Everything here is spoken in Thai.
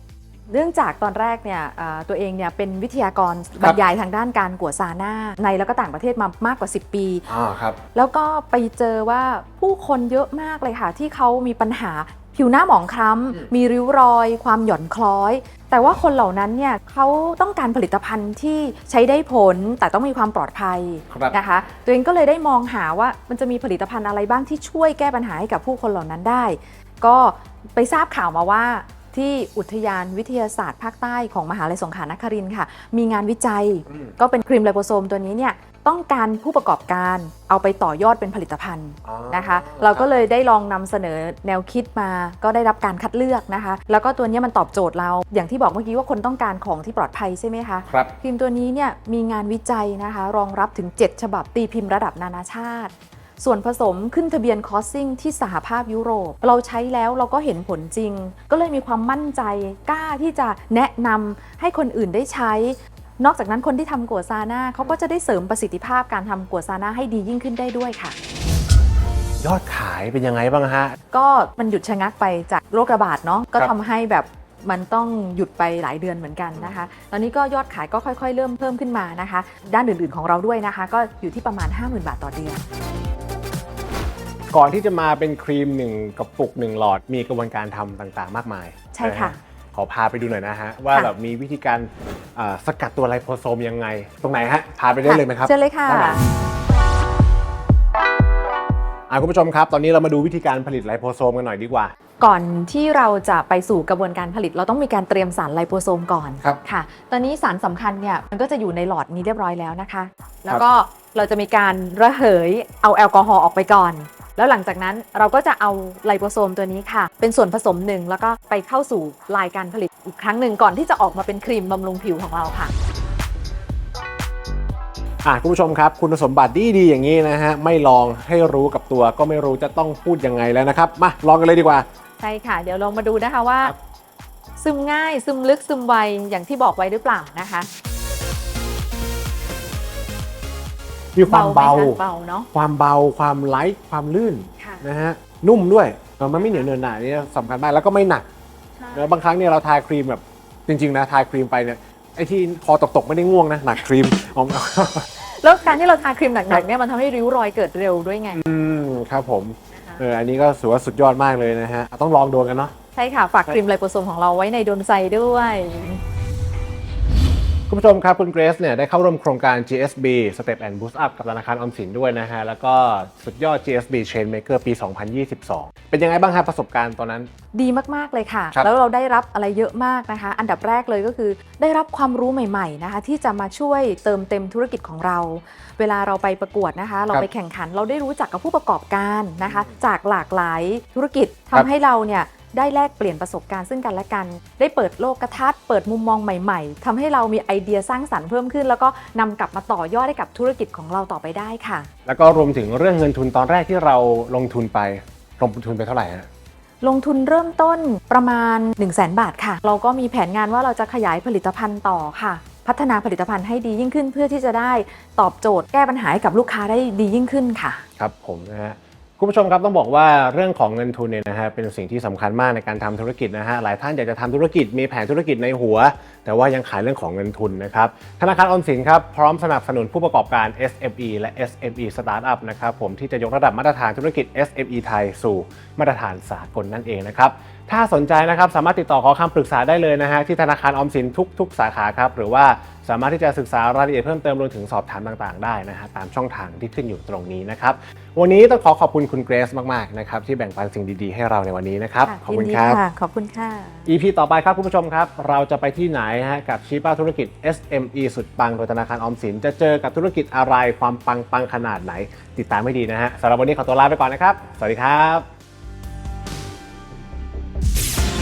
เนื่องจากตอนแรกเนี่ยเอ่อตัวเองเนี่ยเป็นวิทยากรครับบรรยายทางด้านการกัวซาน่าในแล้วก็ต่างประเทศมามากกว่า 10 ปีอ่าครับ แล้วก็ไปเจอว่าผู้คนเยอะมากเลยค่ะ ที่เขามีปัญหา ผิวหน้าหมองคล้อืมำมีริ้วรอย ความหย่อนคล้อย แต่ว่าคนเหล่านั้นเนี่ยเขาต้องการผลิตภัณฑ์ที่ใช้ได้ผลแต่ต้องมีความปลอดภัยครับนะคะ ตัวเองก็เลยได้มองหาว่ามันจะมีผลิตภัณฑ์อะไรบ้างที่ช่วยแก้ปัญหาให้กับผู้คนเหล่านั้นได้ ก็ไปทราบข่าวมาว่าที่อุทยานวิทยาศาสตร์ภาคใต้ของมหาลัยสงขลานครินทร์ค่ะ มีงานวิจัยอืมก็เป็นครีมไลโปโซมตัวนี้เนี่ย ต้องการผู้ประกอบการเอาไปต่อยอดเป็นผลิตภัณฑ์อ๋อนะคะ เราก็เลยได้ลองนำเสนอแนวคิดมา ก็ได้รับการคัดเลือกนะคะ แล้วก็ตัวนี้มันตอบโจทย์เรา อย่างที่บอกเมื่อกี้ว่าคนต้องการของที่ปลอดภัยใช่ไหมคะครับครีมตัวนี้เนี่ยมีงานวิจัยนะคะ รองรับถึง 7 ฉบับตีพิมพ์ระดับนานาชาติ ส่วนผสมขึ้นทะเบียนคอสซิ่งที่สหภาพยุโรป เราใช้แล้วเราก็เห็นผลจริง ก็เลยมีความมั่นใจกล้าที่จะแนะนำให้คนอื่นได้ใช้ นอกจากนั้นคนที่ทำกัวซาน่าเขาก็จะได้เสริมประสิทธิภาพการทำกัวซาน่าให้ดียิ่งขึ้นได้ด้วยค่ะ ยอดขายเป็นยังไงบ้างฮะ ก็มันหยุดชะงักไปจากโรคระบาดเนาะก็ครับทำให้แบบมันต้องหยุดไปหลายเดือนเหมือนกันนะคะ ตอนนี้ก็ยอดขายก็ค่อยๆ เริ่มเพิ่มขึ้นมานะคะ ด้านอื่นๆของเราด้วยนะคะ ก็อยู่ที่ประมาณ 50,000 บาทต่อเดือน ก่อนที่จะมาเป็นครีมหนึ่งกระปุกหนึ่งหลอดมีกระบวนการทำต่างๆ มากมายใช่ค่ะ นฮขอพาไปดูหน่อยนะฮะ ว่าค่ะ แบบมีวิธีการอ่า สกัดตัวไลโพโซมยังไง ตรงไหนฮะพาไปได้เลยไหมครับเชิญเลยค่ะด้านหลังอ่าคุณผู้ชมครับ ตอนนี้เรามาดูวิธีการผลิตไลโพโซมกันหน่อยดีกว่า ก่อนที่เราจะไปสู่กระบวนการผลิต เราต้องมีการเตรียมสารไลโปโซมก่อนครับค่ะ ตอนนี้สารสำคัญเนี่ยมันก็จะอยู่ในหลอดนี้เรียบร้อยแล้วนะคะ แล้วก็เราจะมีการระเหยเอาแอลกอฮอล์ออกไปก่อน แล้วหลังจากนั้นเราก็จะเอาไลโปโซมตัวนี้ค่ะ เป็นส่วนผสมหนึ่งแล้วก็ไปเข้าสู่ลายการผลิตอีกครั้งหนึ่งก่อนที่จะออกมาเป็นครีมบำรุงผิวของเราค่ะอะคุณผู้ชมครับ คุณสมบัติดีๆอย่างนี้นะฮะ ไม่ลองให้รู้กับตัวก็ไม่รู้จะต้องพูดยังไงแล้วนะครับ มาลองกันเลยดีกว่า ใช่ค่ะ เดี๋ยวลองมาดูนะคะว่าครับซึมง่ายซึมลึกซึมไวอย่างที่บอกไว้หรือเปล่านะคะ มีความเบาไหคะเบาเนาะ ความเบาความไลท์ความลื่นค่ะ นะฮะนุ่มด้วยเออมันไม่เหนียวเนินหนานี่สำคัญมากแล้วก็ไม่หนักแล้วบางครั้งเนี่ยเราทาครีมแบบจริง ๆ นะทาครีมไปเนี่ยไอ้ที่คอตกๆ ไม่ได้ง่วงนะ หนักครีมอ๋อแล้วการที่เราทาครีมหนักๆเนี่ยมันทำให้ริ้วรอยเกิดเร็วด้วยไง อืมครับผมนะคะเอออันนี้ก็ถือว่าสุดยอดมากเลยนะฮะ ต้องลองโดนกันเนาะ ใช่ค่ะ ฝากครีมไลโปโซมของเราไว้ในโดนไซด้วย คุณผู้ชมครับคุณเกรซเนี่ยได้เข้าร่วมโครงการ GSB Step and Boost Up กับธนาคารออมสินด้วยนะฮะ แล้วก็สุดยอด GSB Chain Maker ปี 2022 เป็นยังไงบ้างครับประสบการณ์ตอนนั้น ดีมากๆเลยค่ะ ครับ แล้วเราได้รับอะไรเยอะมากนะคะ อันดับแรกเลยก็คือได้รับความรู้ใหม่ๆนะคะ ที่จะมาช่วยเติมเต็มธุรกิจของเรา เวลาเราไปประกวดนะคะ เราไปแข่งขันเราได้รู้จักกับผู้ประกอบการนะคะ จากหลากหลายธุรกิจทำให้เราเนี่ย ได้แลกเปลี่ยนประสบการณ์ซึ่งกันและกัน ได้เปิดโลกทัศน์เปิดมุมมองใหม่ๆทำให้เรามีไอเดียสร้างสรรค์เพิ่มขึ้น แล้วก็นำกลับมาต่อยอดให้กับธุรกิจของเราต่อไปได้ค่ะ แล้วก็รวมถึงเรื่องเงินทุนตอนแรกที่เราลงทุนไปลงทุนไปเท่าไหร่ฮะลงทุนเริ่มต้นประมาณ 1 0 0 0 0แบาทค่ะ เราก็มีแผนงานว่าเราจะขยายผลิตภัณฑ์ต่อค่ะ พัฒนาผลิตภัณฑ์ให้ดียิ่งขึ้นเพื่อที่จะได้ตอบโจทย์แก้ปัญหาให้กับลูกค้าได้ดียิ่งขึ้นค่ะ ครับผมนะฮะ คุณผู้ชมครับต้องบอกว่าเรื่องของเงินทุนเนี่ยนะฮะเป็นสิ่งที่สำคัญมากในการทำธุรกิจนะฮะหลายท่านอยากจะทำธุรกิจมีแผนธุรกิจในหัว แต่ว่ายังขายเรื่องของเงินทุนนะครับธนาคารออมสินครับพร้อมสนับสนุนผู้ประกอบการ SME และ SME Startup นะครับผมที่จะยกระดับมาตรฐานธุรกิจ SME ไทยสู่มาตรฐานสากลนั่นเองนะครับถ้าสนใจนะครับสามารถติดต่อขอคำปรึกษาได้เลยนะฮะที่ธนาคารออมสินทุก ๆ สาขาครับหรือว่าสามารถที่จะศึกษารายละเอียดเพิ่มเติมรวมถึงสอบถามต่างๆ ได้นะฮะตามช่องทางที่ขึ้นอยู่ตรงนี้นะครับ วันนี้ต้องขอขอบคุณคุณเกรซมากๆนะครับที่แบ่งปันสิ่งดีๆ ให้เราในวันนี้นะครับ ขอบคุณยินดีครับค่ะขอบคุณค่ะ EP ต่อไปครับคุณผู้ชมครับ เราจะไปที่ไหนฮะกับชีป้าธุรกิจ SME สุดปังโดยธนาคารออมสิน จะเจอกับธุรกิจอะไรความปังปังขนาดไหน ติดตามให้ดีนะฮะสำหรับวันนี้ขอตัวลาไปก่อนนะครับ สวัสดีครับ